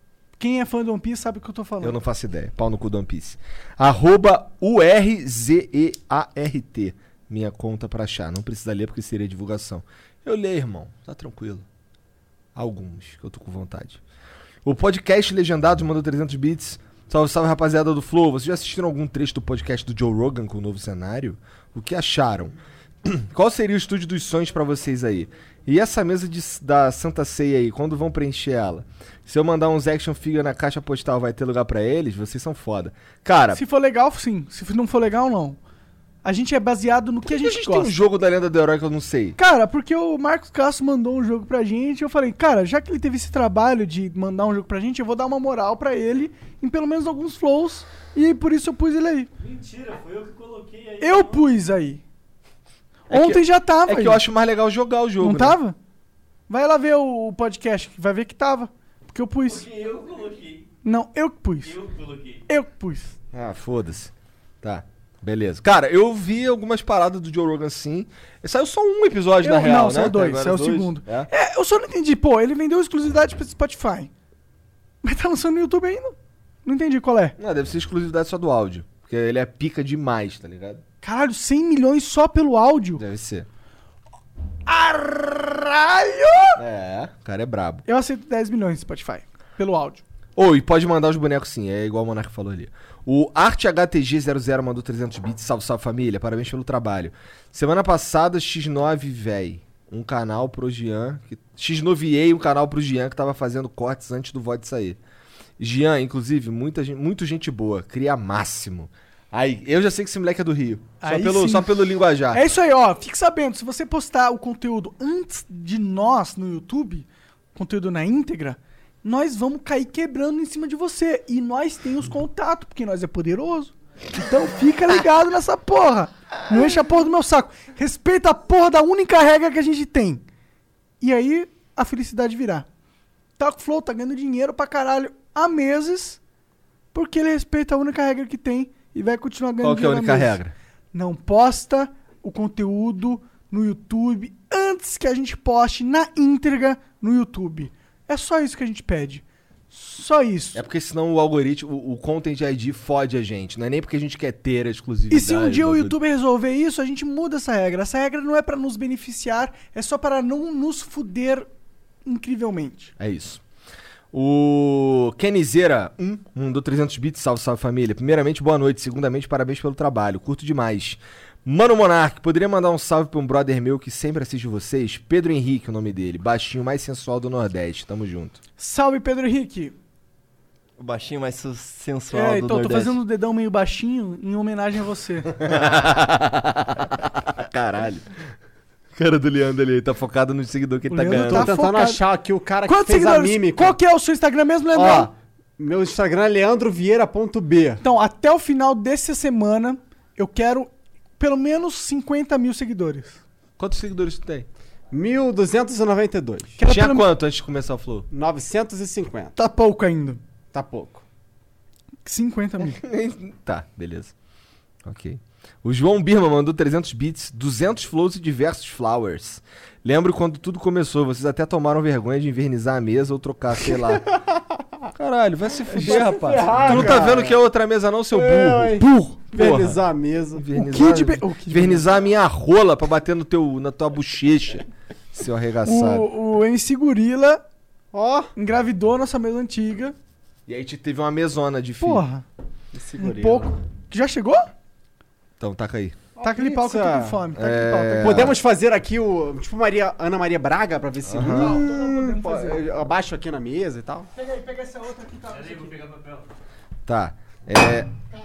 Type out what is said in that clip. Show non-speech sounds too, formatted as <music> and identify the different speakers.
Speaker 1: Quem é fã do One Piece sabe o que eu tô falando.
Speaker 2: Eu não faço ideia. Pau no cu do One Piece. Arroba URZEART. Minha conta pra achar. Não precisa ler porque seria divulgação. Eu leio, irmão. Tá tranquilo. Alguns, que eu tô com vontade. O podcast Legendados mandou 300 bits. Salve, salve, rapaziada do Flow. Vocês já assistiram algum trecho do podcast do Joe Rogan com o novo cenário? O que acharam? <clears throat> Qual seria o estúdio dos sonhos pra vocês aí? E essa mesa de- da Santa Ceia aí, quando vão preencher ela? Se eu mandar uns action figure na caixa postal, vai ter lugar pra eles? Vocês são foda. Cara,
Speaker 1: Se for legal, sim. Se não for legal, não. A gente é baseado no que
Speaker 2: por
Speaker 1: a
Speaker 2: que a
Speaker 1: gente,
Speaker 2: gente tem
Speaker 1: gosta.
Speaker 2: um jogo da Lenda do Herói que eu não sei?
Speaker 1: Cara, porque o Marcos Castro mandou um jogo pra gente, eu falei, cara, já que ele teve esse trabalho de mandar um jogo pra gente, eu vou dar uma moral pra ele em pelo menos alguns flows, e por isso eu pus ele aí.
Speaker 3: Mentira, foi eu que coloquei aí.
Speaker 1: Eu pus aí.
Speaker 2: É que-
Speaker 1: Ontem já tava.
Speaker 2: É que
Speaker 1: aí.
Speaker 2: eu acho mais legal jogar o jogo.
Speaker 1: Não
Speaker 2: né?
Speaker 1: tava? Vai lá ver o podcast, vai ver que tava. Porque eu pus.
Speaker 3: Porque eu coloquei.
Speaker 1: Não, eu que pus.
Speaker 3: Eu coloquei.
Speaker 1: Eu que pus.
Speaker 2: Ah, foda-se. Tá. Beleza. Cara, eu vi algumas paradas do Joe Rogan sim. Saiu só um episódio,
Speaker 1: Eu-
Speaker 2: na real.
Speaker 1: não, saiu
Speaker 2: né?
Speaker 1: dois,
Speaker 2: Agora
Speaker 1: saiu o
Speaker 2: dois.
Speaker 1: segundo.
Speaker 2: É?
Speaker 1: É, eu só não entendi. Pô, ele vendeu exclusividade pro Spotify. Mas tá lançando no YouTube ainda. Não entendi qual é.
Speaker 2: Não, deve ser exclusividade só do áudio. Porque ele é pica demais, tá ligado?
Speaker 1: Caralho, 100 milhões só pelo áudio.
Speaker 2: Deve ser.
Speaker 1: Caralho!
Speaker 2: É, o cara é brabo. É,
Speaker 1: Eu aceito 10 milhões no Spotify. Pelo áudio.
Speaker 2: Ou, e pode mandar os bonecos sim, é igual o Monark falou ali. O ArteHTG00 mandou 300 bits, salve, salve família, parabéns pelo trabalho. Semana passada, X9 véi, um canal pro Jean, que... X9ei um canal pro Jean que tava fazendo cortes antes do VOD sair. Jean, inclusive, muita gente, muito gente boa, cria máximo. Aí, eu já sei que esse moleque é do Rio. Só,
Speaker 1: Aí
Speaker 2: pelo,
Speaker 1: sim.
Speaker 2: só pelo linguajar.
Speaker 1: É isso aí, ó. Fique sabendo, se você postar o conteúdo antes de nós no YouTube, conteúdo na íntegra, nós vamos cair quebrando em cima de você. E nós temos contato, porque nós é poderoso. Então fica ligado nessa porra. Não enche a porra do meu saco. Respeita a porra da única regra que a gente tem. E aí a felicidade virá. Taco Flow tá ganhando dinheiro pra caralho há meses, porque ele respeita a única regra que tem e vai continuar ganhando
Speaker 2: Qual que é a única
Speaker 1: dinheiro. há meses
Speaker 2: regra?
Speaker 1: não posta o conteúdo no YouTube antes que a gente poste na íntegra no YouTube. É só isso que a gente pede. Só isso.
Speaker 2: É porque senão o algoritmo, o, o Content ID fode a gente. Não é nem porque a gente quer ter a exclusividade.
Speaker 1: E se um dia o
Speaker 2: bagulho.
Speaker 1: YouTube resolver isso, a gente muda essa regra. Essa regra não é pra nos beneficiar, é só para não nos fuder incrivelmente.
Speaker 2: É isso. O Kenizeira 1 mandou 300 bits, salve, salve família. Primeiramente, boa noite. Segundamente, parabéns pelo trabalho. Curto demais. Mano Monark, poderia mandar um salve pra um brother meu que sempre assiste vocês? Pedro Henrique, o nome dele. Baixinho mais sensual do Nordeste. Tamo junto.
Speaker 1: Salve, Pedro Henrique.
Speaker 4: O baixinho mais su- sensual
Speaker 1: É,
Speaker 4: do
Speaker 1: então, tô
Speaker 4: Nordeste.
Speaker 1: fazendo o dedão meio baixinho em homenagem a você.
Speaker 2: Caralho. <laughs> Cara do Leandro ali, ele tá focado no seguidor que ele
Speaker 1: O
Speaker 2: tá
Speaker 1: Leandro
Speaker 2: ganhando.
Speaker 1: tá
Speaker 5: Tô tentando
Speaker 1: focado.
Speaker 5: achar aqui o cara
Speaker 1: Quantos
Speaker 5: que fez a
Speaker 1: seguidores?
Speaker 5: mímica.
Speaker 1: Qual que é o seu Instagram mesmo, Leandrão?
Speaker 5: Ó, meu Instagram é leandrovieira.b.
Speaker 1: Então, até o final dessa semana, eu quero pelo menos 50 mil seguidores.
Speaker 2: Quantos seguidores tu tem?
Speaker 5: 1292.
Speaker 1: Quero
Speaker 2: Tinha
Speaker 1: pelo...
Speaker 2: quanto antes de começar o Flow?
Speaker 5: 950.
Speaker 1: Tá pouco ainda.
Speaker 5: Tá pouco.
Speaker 1: 50 mil.
Speaker 2: <laughs> tá, beleza. Ok. O João Birma mandou 300 bits, 200 flows e diversos flowers. Lembro quando tudo começou, vocês até tomaram vergonha de invernizar a mesa ou trocar, sei
Speaker 1: <laughs>
Speaker 2: lá. Caralho, vai se fuder, rapaz.
Speaker 5: ferrar,
Speaker 2: tu não tá
Speaker 5: cara.
Speaker 2: vendo que é outra mesa não, seu burro?
Speaker 5: Eu, hein?
Speaker 2: burro! Porra.
Speaker 5: Vernizar a mesa.
Speaker 2: Invernizar,
Speaker 1: de be- <laughs> o que de
Speaker 2: invernizar a minha rola pra bater no teu, na tua bochecha, seu arregaçado.
Speaker 1: O, o MC Gorila
Speaker 5: Ó,
Speaker 1: engravidou nossa mesa antiga.
Speaker 2: E aí te teve uma mesona de filho.
Speaker 1: Porra, um
Speaker 5: segurei.
Speaker 1: pouco. Já chegou?
Speaker 2: Então, taca aí.
Speaker 1: Tá aquele pau que eu tô com
Speaker 5: pizza.
Speaker 1: fome. Tá
Speaker 2: É.
Speaker 1: aquele pau. Tá
Speaker 5: Podemos fazer aqui o. Tipo Maria, Ana Maria Braga pra ver se. Hum, pô, eu abaixo aqui na mesa e tal.
Speaker 1: Pega aí, pega essa outra aqui, tá?
Speaker 3: Peraí, vou pegar papel.
Speaker 2: Tá. É,